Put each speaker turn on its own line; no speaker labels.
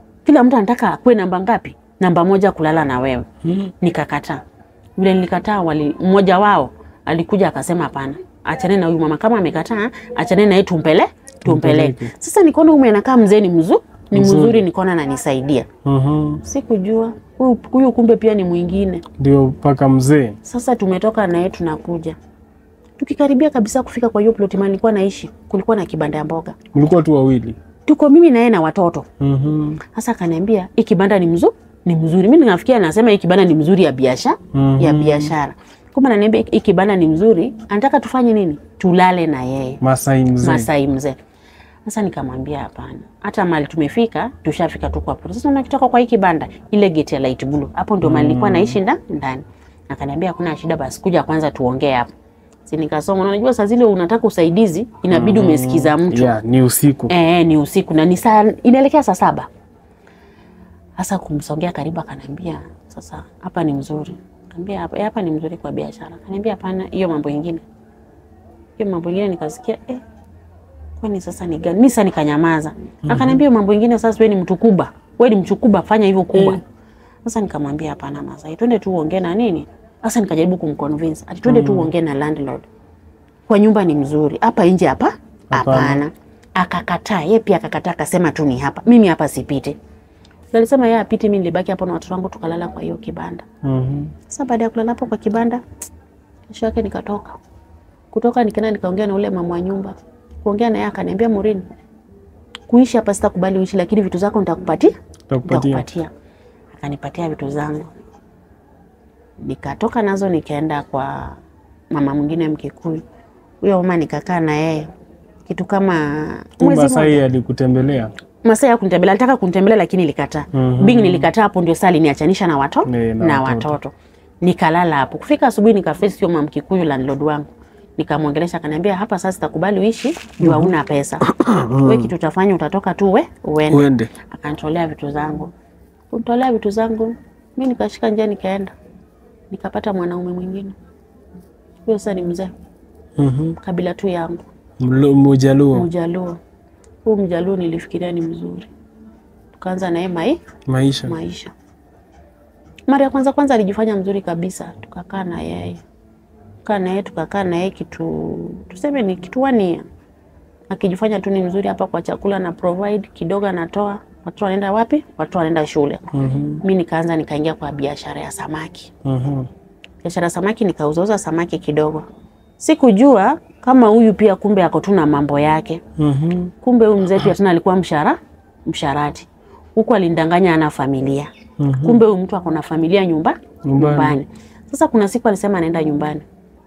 kila mtu anataka akuwe namba ngapi? Namba moja kulala na wewe.
Mm.
Nikakataa. Vile nilikataa, wali mmoja wao alikuja akasema hapana, achane na huyu mama, kama amekataa achane na yeye, tumpele tumpeleke.
Tumpeleke.
Sasa nikaona huyu anakaa mzee, ni mzuri ni
Mzuri.
nikaona ananisaidia.
Mhm.
Sikujua huyu kumbe pia ni mwingine.
Ndio mpaka mzee.
Sasa tumetoka na yeye tunakuja, tukikaribia kabisa kufika kwa hiyo ploti mahali nilikuwa naishi, kulikuwa na kibanda ya mboga,
Mlikuwa tu wawili.
tuko mimi na yeye na watoto.
Mhm.
Sasa akaniambia hii kibanda ni mzuri, ni mzuri. Mimi nikafikia anasema hii kibanda ni mzuri ya biashara
mm -hmm.
ya biashara. Kumbe ananiambia hii kibanda ni mzuri, anataka tufanye nini? Tulale na yeye
Masai mzee.
Masai mzee. Sasa nikamwambia hapana, hata mali tumefika, tushafika tu kwa process. Sasa unakitoka kwa hii kibanda, ile gate ya light blue, hapo ndio mahali nilikuwa naishi ndani. Akaniambia hakuna shida, basi kuja kwanza tuongee hapo. Si nikasoma, unajua saa zile unataka usaidizi, inabidi umesikiza mtu
Yeah, ni usiku.
Eh, ni usiku na ni saa inaelekea saa saba. Sasa kumsongea karibu akaniambia, sasa hapa ni mzuri. Akaniambia hapa, eh, hapa ni mzuri kwa biashara. Akaniambia hapana, hiyo mambo ingine. Hiyo mambo ingine nikasikia eh, kwani sasa ni gani? Mimi sasa nikanyamaza. Akaniambia hiyo mambo ingine sasa wewe ni mtu kubwa. Wewe ni mchukuba, fanya hivyo kubwa.
Eh.
Sasa nikamwambia hapana Masai, twende tu uongee na nini? Sasa nikajaribu kumconvince. Ati twende tu uongee na landlord. Kwa nyumba ni mzuri. Hapa nje hapa?
Hapana.
Akakataa, yeye pia akakataa akasema tu ni hapa. Mimi hapa sipite. Alisema yeye apite, mimi nilibaki hapo na watoto wangu tukalala kwa hiyo kibanda.
Mhm.
Sasa baada ya kulala hapo kwa kibanda, kesho yake nikatoka. Kutoka nikaenda nikaongea na ule mama wa nyumba. Kuongea na yeye akaniambia Murini, kuishi hapa sitakubali uishi, lakini vitu zako nitakupatia nitakupatia. Akanipatia vitu zangu, nikatoka nazo nikaenda kwa mama mwingine Mkikuyu. Huyo mama nikakaa na yeye kitu kama mwezi
Masai
mmoja.
alikutembelea.
Masai hakunitembelea, alitaka kunitembelea lakini nilikataa.
-hmm.
Bing nilikataa, hapo, ndio saa aliniachanisha na watoto
Ne, na
na,
watoto.
watoto. Nikalala hapo. Kufika asubuhi nikaface hiyo mama Mkikuyu landlord wangu. Nikamwongelesha akaniambia hapa sasa sitakubali uishi juu hauna pesa. Wewe kitu utafanya utatoka tu we uende.
Uende.
Akanitolea vitu zangu. Kunitolea vitu zangu, mimi nikashika njia nikaenda. Nikapata mwanaume mwingine. Huyo sasa ni mzee,
Mhm.
kabila tu yangu,
Mlo- Mjaluo.
Mjaluo. Huyu Mjaluo nilifikiria ni mzuri. Tukaanza naye mai
Maisha.
maisha. Mara ya kwanza kwanza alijifanya mzuri kabisa, tukakaa na yeye kaa na yeye tukakaa na yeye kitu tuseme ni kitu wania, akijifanya tu ni mzuri hapa kwa chakula na provide kidogo, anatoa watoto wanaenda wapi? Watoto wanaenda shule.
mm -hmm.
Mi nikaanza nikaingia kwa biashara ya samaki.
mm -hmm.
Biashara ya samaki nikauzauza samaki kidogo, sikujua kama huyu pia kumbe ako tu na mambo yake.
mm -hmm.
Kumbe huyu mzee pia tena alikuwa mshara msharati, huku alindanganya ana familia
mm -hmm.
kumbe huyu mtu ako na familia nyumba
Nyumbani.
nyumbani. Sasa kuna siku alisema anaenda nyumbani,